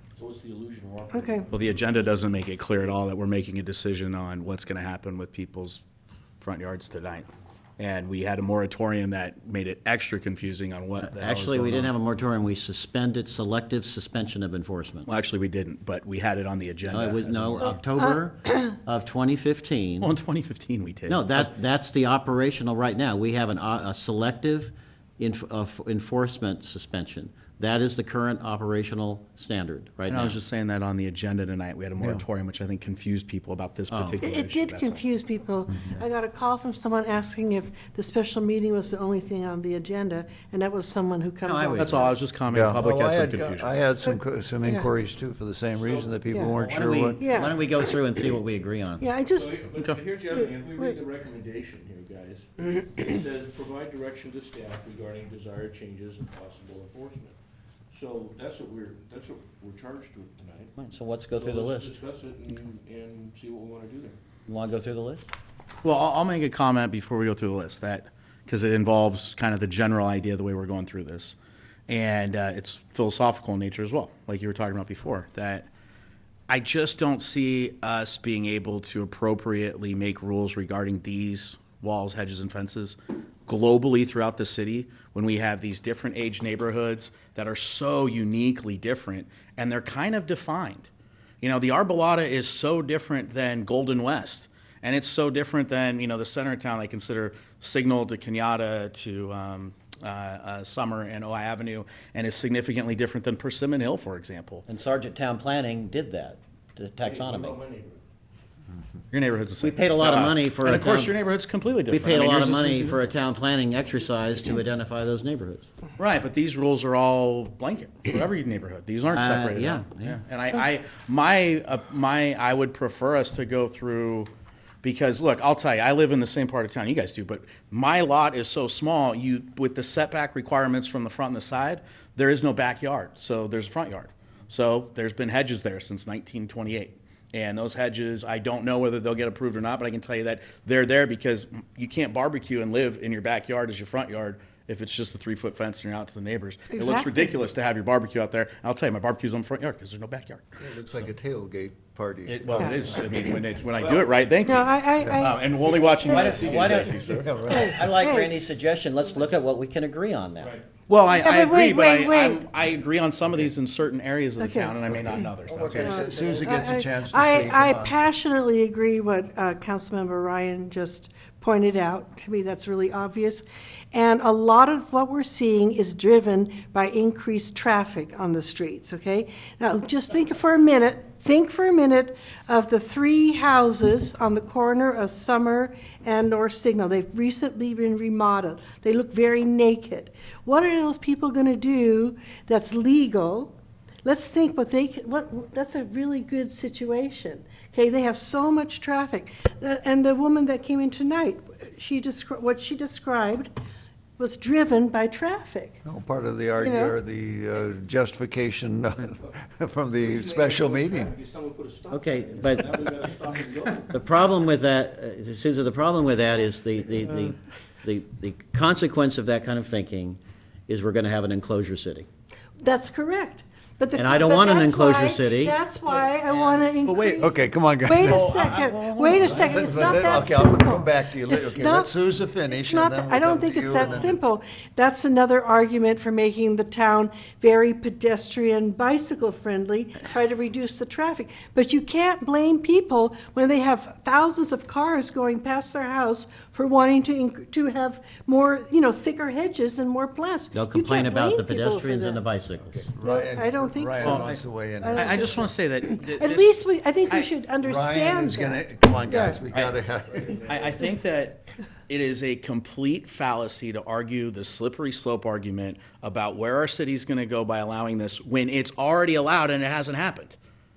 What's the illusion we're Okay, Well, the agenda doesn't make it clear at all that we're making a decision on what's going to happen with people's front yards tonight. And we had a moratorium that made it extra confusing on what the hell is Actually, we going didn't on. have a moratorium, we suspended selective suspension of enforcement. Well, actually, we didn't, but we had it on the agenda. No, it was, as a Oh, no, moratorium. October Uh, of twenty fifteen. Well, in 2015, we did. No, that, that's the operational right now. We have an, o- a selective enf- of enforcement suspension. That is the current operational standard right And I now. was just saying that on the agenda tonight, we had a moratorium, which I think confused people about this Oh. particular issue. it did that's all. confuse people. Mm-hmm. I got a call from someone asking if the special meeting was the only thing on the agenda, and that was someone who comes No, I on. would- That's all, I was just commenting, yeah. the public Well, I had some had- I confusion. had some, co- some Yeah. inquiries too, for the same reason that people Yeah. weren't Why don't sure we, what. Yeah. why don't we go through and see what we agree on? Yeah, I just, So, But but here's the other thing, if we Wait. read the recommendation here, guys, it says, provide direction to staff regarding desired changes and possible enforcement. So that's what we're, that's what we're charged with tonight. Fine, So let's go through the So let's list. Discuss it and, and see what we wanna do there. Want to go through the list? Well, I'll, I'll make a comment before we go through the list, that, because it involves kind of the general idea, the way we're going through this. And uh, it's philosophical in nature as well, like you were talking about before, that I just don't see us being able to appropriately make rules regarding these walls, hedges, and fences globally throughout the city when we have these different age neighborhoods that are so uniquely different and they're kind of defined. You know, the Arbolada is so different than Golden West, and it's so different than you know the center of town. I consider Signal to Kenyatta to um, uh, uh, Summer and Ojai Avenue, and is significantly different than Persimmon Hill, for example. And Sergeant Town Planning did that, the Hey, what about taxonomy. my neighborhood? Your neighborhood's the same. We paid a lot of Uh, money for And a of course, town- your neighborhood's completely We different. I paid a mean, lot yours of is- money for a town planning exercise to identify those neighborhoods. Right, but these rules are all blanket for every neighborhood. These aren't Uh, separated. yeah, out. yeah. And I, I, my, uh, my, I would prefer us to go through, because look, I'll tell you, I live in the same part of town you guys do, but my lot is so small, you, with the setback requirements from the front and the side, there is no backyard, so there's a front yard. So there's been hedges there since nineteen twenty-eight. And those hedges, I don't know whether they'll get approved or not, but I can tell you that they're there because you can't barbecue and live in your backyard as your front yard if it's just a three foot fence and you're out to the neighbors. It looks Exactly. ridiculous to have your barbecue out there. And I'll tell you, my barbecue's on the front yard because there's no backyard. It looks like a tailgate party. It, well, it is. I mean, when, it, when I do it right, thank you. no, I, I, Uh, I, and we're only watching Why you guys, don't- you why guys don't- actually, sir. I like Hey. Randy's suggestion, let's look at what we can agree on now. Right. Well, I, I Yeah, but agree, wait, but I, wait, wait. I'm- I agree on some of these in certain areas of the Okay. town, and I may not in others. That's Okay, all. Su- Susan gets a chance to I, speak. I Come on. passionately agree what uh, Councilmember Ryan just pointed out. To me, that's really obvious. And a lot of what we're seeing is driven by increased traffic on the streets, okay? Now, just think for a minute, think for a minute of the three houses on the corner of Summer and North Signal. They've recently been remodeled. They look very naked. What are those people going to do that's legal Let's think what they, c- what, that's a really good situation. Okay, they have so much traffic. The- And the woman that came in tonight, she descri, what she described was driven by traffic. No, Part of the, arg- You know? or the uh, justification from the special meeting. If someone put a stop Okay, sign there, but- Now we gotta stop and go. The problem with that, uh, Susan, the problem with that is the, the, the, the the consequence of that kind of thinking is we're gonna have an enclosure city. That's correct. But the. And I don't but want an that's enclosure why- city. That's why I want to But wait, increase. okay, come on, guys. Wait No, a I- I- second, wait a second, it's not that Okay, I'll simple. come back to you later. It's Okay, let not- Sousa it's finish, not and then that- we'll I don't come to think it's you, that and then- simple. That's another argument for making the town very pedestrian, bicycle-friendly, try to reduce the traffic. But you can't blame people when they have thousands of cars going past their house for wanting to, inc- to have more, you know, thicker hedges and more plants. They'll You complain can't about blame the people for pedestrians and the that. bicycles. Ryan- I don't think so. Ryan wants to weigh in. I, I just want to say that. th- At this- least we, I think I- we should understand Ryan is that. gonna, come on, guys, we Yeah. gotta have. I, I think that it is a complete fallacy to argue the slippery slope argument about where our city's going to go by allowing this when it's already allowed and it hasn't happened.